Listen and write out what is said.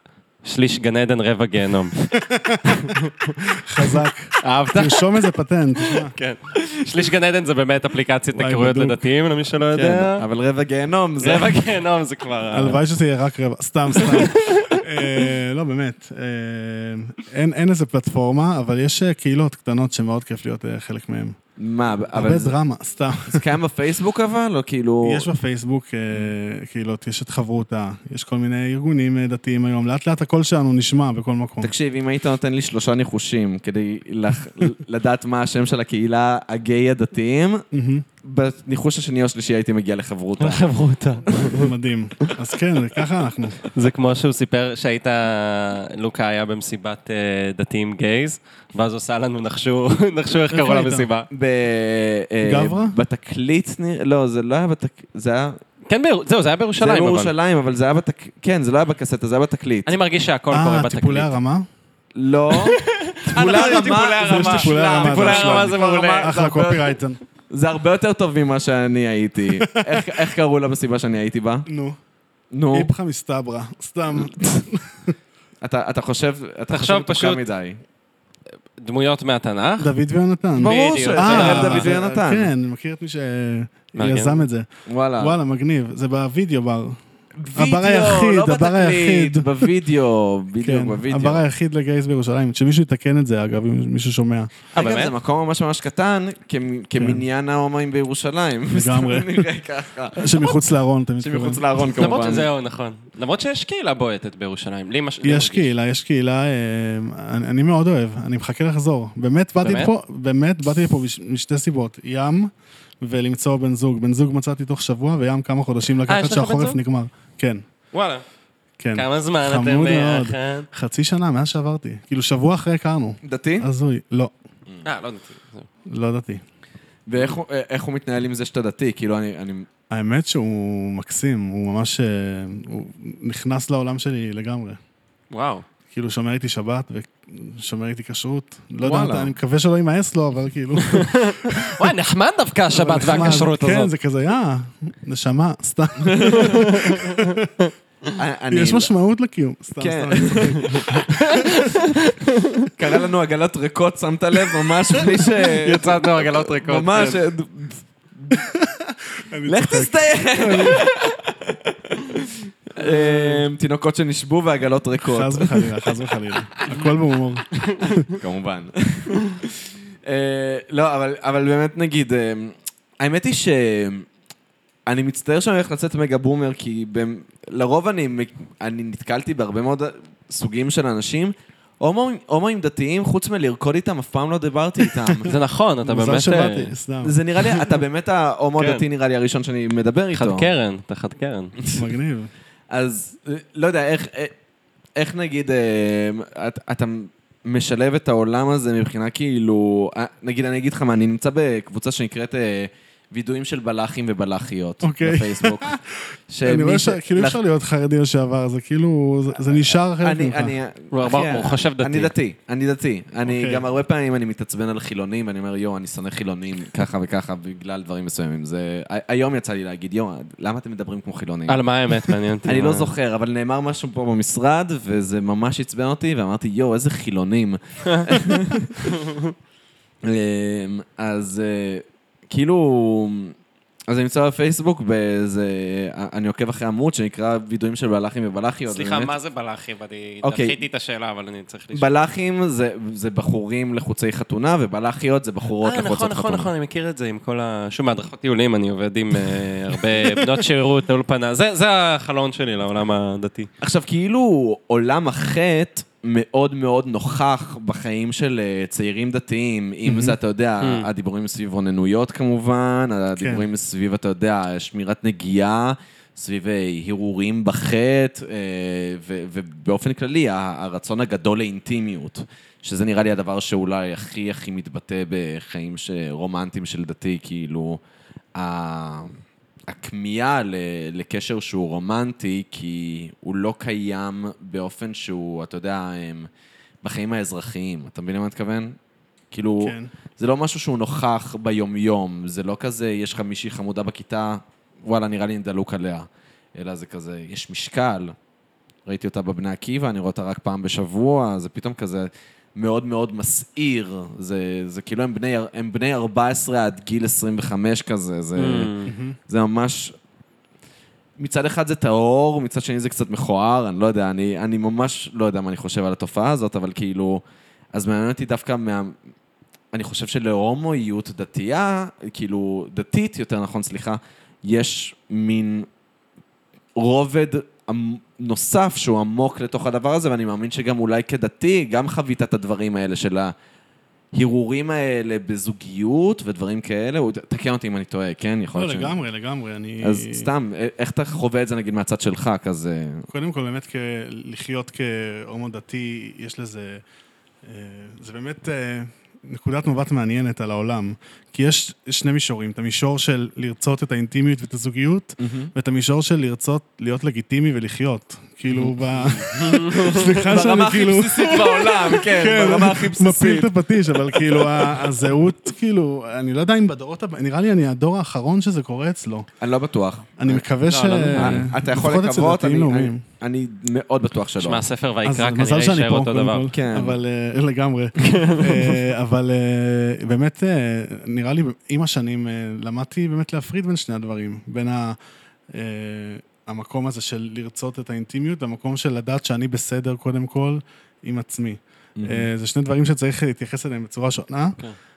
שליש גן עדן רבע גיהנום. חזק. אהבת? תרשום איזה פטנט, תשמע. כן. שליש גן עדן זה באמת אפליקציית וואי, היכרויות בדוק. לדתיים, למי שלא יודע. כן, אבל רבע גיהנום, זה... רבע גיהנום זה כבר... ה- הלוואי שזה יהיה רק רבע, סתם, סתם. אה, לא, באמת. אה, אין אין איזה פלטפורמה, אבל יש אה, קהילות קטנות שמאוד כיף להיות אה, חלק מהן. מה, אבל הרבה זה, דרמה, סתם. זה קיים בפייסבוק אבל? או כאילו... יש בפייסבוק אה, קהילות, יש את חברותה, יש כל מיני ארגונים אה, דתיים היום. לאט לאט הקול שלנו נשמע בכל מקום. אוקיי. תקשיב, אם היית נותן לי שלושה ניחושים כדי לח- לדעת מה השם של הקהילה הגיי הדתיים, מהמם. בניחוש השני או השלישי הייתי מגיע לחברותה. אוקיי. חברותה. מדהים. אז כן, ככה אנחנו. זה כמו שהוא סיפר שהיית, לוקה היה במסיבת אה, דתיים גייז, ואז עושה לנו נחשו, נחשו איך איפה קראו היית? למסיבה. ב... אה, גברה? בתקליט, נראה- לא, זה לא היה בתקליט, זה היה... כן, באיר- זהו, זה היה זה היה בירושלים אבל. בירושלים, אבל זה היה בתק... כן, זה לא היה בקסטה, זה היה בתקליט. אני מרגיש שהכל קורה אה, בתקליט. טיפולי הרמה? לא. טיפולי נכון, הרמה, טיפולי זה הרמה. לא, מושלם. טיפולי הרמה, טיפולי זה הרמה זה מושלם. מעולה. זה אחלה הרבה קופי יותר- רייטן. זה הרבה יותר טוב ממה שאני הייתי. איך- איך קראו לה מסיבה שאני הייתי בה? נו. נו, איפכא מסתברא, סתם. אתה אתה חושב, אתה חושב תחשוב מתוקה פשוט- מדי. דמויות מהתנ"ך. דוד ויונתן. ברור בדיוק. שזה אה, אראל דוד זה- ויונתן. כן, אני מכיר את מי מעניין. אה. שיזם את זה. וואלה. וואלה, מגניב. זה בווידאו בר. וידאו, היחיד, לא הבר בתקליט, היחיד. בווידאו, בדיוק, כן, בווידאו. הבר היחיד לגייס בירושלים. שמישהו יתקן את זה, אגב, אם מישהו שומע. אה, אגב, באמת? זה מקום ממש ממש קטן, כמ- כמניין ההומואים בירושלים. כן. לגמרי. נכון. סתם נראה ככה. שמחוץ לארון, אתה מתכוון. שמחוץ לארון למרות כמובן. שזהו, נכון. למרות שיש קהילה בועטת בירושלים. לי מש... לי יש מרגיש. קהילה, יש קהילה, אה, אני אני מאוד אוהב, אני מחכה לחזור. באמת באתי באמת? לפה, באמת באתי לפה בש- משתי סיבות, ים ולמצוא בן זוג. בן זוג מצאתי תוך שבוע, וים כמה חודשים אה, יש לקחת לך בן שהחורף זוג? נגמר. כן, וואלה, כן. כמה זמן אתם חמוד מאוד. ביחד? חצי שנה מאז שעברתי, כאילו שבוע אחרי הכרנו. דתי? הזוי, לא, אה, לא יודעת. זהו. לא ידעתי. ואיך הוא- אה, איך הוא מתנהל עם זה שאתה דתי? כאילו, אני- אני... האמת שהוא מקסים, הוא ממש, אה, הוא נכנס לעולם שלי לגמרי. וואו. כאילו שומר איתי שבת ושומר איתי כשרות. לא יודע, וואלה. מתי, אני מקווה שלא יימאס לו, אבל כאילו... וואי, נחמד דווקא השבת נחמד. והכשרות כן, הזאת. זה כזה, יא, נשמה, סתם. אני- יש משמעות לקיום. סתם, כן. סתם. קרה לנו עגלות ריקות, שמת לב? ממש בלי ש... יצאנו עגלות ריקות. ממש... אה, כן. אני לך צוחק. תסתיים! אמ, תינוקות שנשבו ועגלות ריקות. חס וחלילה, חס וחלילה. הכל בהומור. כמובן. אה, לא, אבל, אבל באמת נגיד, אה, האמת היא ש... אני מצטער שאני הולך לצאת מגה בומר, כי במ... לרוב אני, מ- אני נתקלתי בהרבה מאוד סוגים של אנשים. הומואים- הומואים דתיים, חוץ מלרקוד איתם, אף פעם לא דיברתי איתם. זה נכון, אתה מזל באמת... אה, שבאתי, סתם. זה נראה לי, אתה באמת ההומו כן. דתי נראה לי הראשון שאני מדבר חד איתו. קרן, אתה חד קרן. מגניב. אז אה, לא יודע, איך, אה, איך נגיד, אה, את, אתה משלב את העולם הזה מבחינה כאילו, אה, נגיד, אני אגיד לך מה, אני נמצא בקבוצה שנקראת אה, וידועים של בלחים ובלחיות אוקיי. בפייסבוק. שמי אני רואה ש- שכאילו אי לח- אפשר להיות חרדי לשעבר, זה כאילו, זה- זה נשאר חלק אני, ממך. לא, אני, הוא אחי, אמר, הוא חושב דתי. אני דתי, אני דתי. אני אוקיי. גם הרבה פעמים אני מתעצבן על חילונים, ואני אומר, יואו, אני שונא חילונים ככה וככה בגלל דברים מסוימים. זה... היום יצא לי להגיד, יואו, למה אתם מדברים כמו חילונים? על מה האמת מעניין אותי. אני לא מה- זוכר, אבל נאמר משהו פה במשרד, וזה ממש עצבן אותי, ואמרתי, יואו, איזה חילונים. אמ, אז אה, כאילו, אז אני נמצא בפייסבוק, באיזה... אני עוקב אחרי עמוד שנקרא וידועים של בלחים ובלחיות. סליחה, ובאמת- מה זה בלחים? אני אוקיי. דחיתי את השאלה, אבל אני צריך לשאול. בלחים זה, זה בחורים לחוצי חתונה, ובלחיות זה בחורות אה, לחוצות נכון, נכון, חתונה. נכון, אני מכיר את זה עם כל ה... שוב, מהדרכות טיולים, אני עובד עם אה, הרבה בנות שירות, אולפנה. זה זה החלון שלי לעולם הדתי. עכשיו, כאילו עולם החטא מאוד מאוד נוכח בחיים של אה, צעירים דתיים, אם זה, אתה יודע, הדיבורים סביב רוננויות כמובן, הדיבורים סביב, אתה יודע, שמירת נגיעה, סביב אה, הרהורים בחטא, אה, ו- ובאופן כללי, ה- הרצון הגדול לאינטימיות, שזה נראה לי הדבר שאולי הכי הכי מתבטא בחיים ש- רומנטיים של דתי, כאילו... ה- הכמיהה ל- לקשר שהוא רומנטי, כי הוא לא קיים באופן שהוא, אתה יודע, הם, בחיים האזרחיים. אתה מבין למה אני מתכוון? כאילו, כן. כן. זה לא משהו שהוא נוכח ביומיום, זה לא כזה, יש לך מישהי חמודה בכיתה, וואלה, נראה לי נדלוק עליה. אלא זה כזה, יש משקל. ראיתי אותה בבני עקיבא, אני רואה אותה רק פעם בשבוע, זה פתאום כזה מאוד מאוד מסעיר. זה, זה כאילו הם בני, הם בני 14 עד גיל 25 כזה, זה... Mm. זה ממש... מצד אחד זה טהור, מצד שני זה קצת מכוער, אני לא יודע, אני, אני ממש לא יודע מה אני חושב על התופעה הזאת, אבל כאילו... אז מעניין אותי דווקא מה... אני חושב שלהומואיות דתייה, כאילו, דתית, יותר נכון, סליחה, יש מין רובד עמ- נוסף שהוא עמוק לתוך הדבר הזה, ואני מאמין שגם אולי כדתי, גם חווית את הדברים האלה של ה... הרהורים האלה בזוגיות ודברים כאלה, הוא- תקן אותי אם אני טועה, כן? יכול לא, להיות שאני- לגמרי, לגמרי. אני... אז סתם, א- איך אתה חווה את זה נגיד מהצד שלך, כזה... קודם כל, באמת, כ- לחיות כהומו דתי, יש לזה... אה, זה באמת אה, נקודת מבט מעניינת על העולם. כי יש שני מישורים, את המישור של לרצות את האינטימיות ואת הזוגיות, ואת המישור של לרצות להיות לגיטימי ולחיות. כאילו, ב... סליחה שאני כאילו... בעולם, כן, מפיל את הפטיש, אבל כאילו, ה- הזהות, כאילו, אני לא יודע אם בדורות הבאים, נראה לי אני הדור האחרון שזה קורה אצלו. אני לא בטוח. אני מקווה ש... לא, לא, אה, אתה יכול לפחות אצל לקוות, דתיים אני- לאומיים. אני- אני מאוד בטוח שלא. שמע, הספר אז ויקרא מזל כנראה שאני יישאר פה, אותו קודם דבר. כל. כן. אבל אה, לגמרי. אה, אבל אה, באמת, אה, נראה לי, עם השנים אה, למדתי באמת להפריד בין שני הדברים. בין ה- אה, המקום הזה של לרצות את האינטימיות, למקום של לדעת שאני בסדר קודם כל עם עצמי. אה, זה שני דברים שצריך להתייחס אליהם בצורה שונה. כן.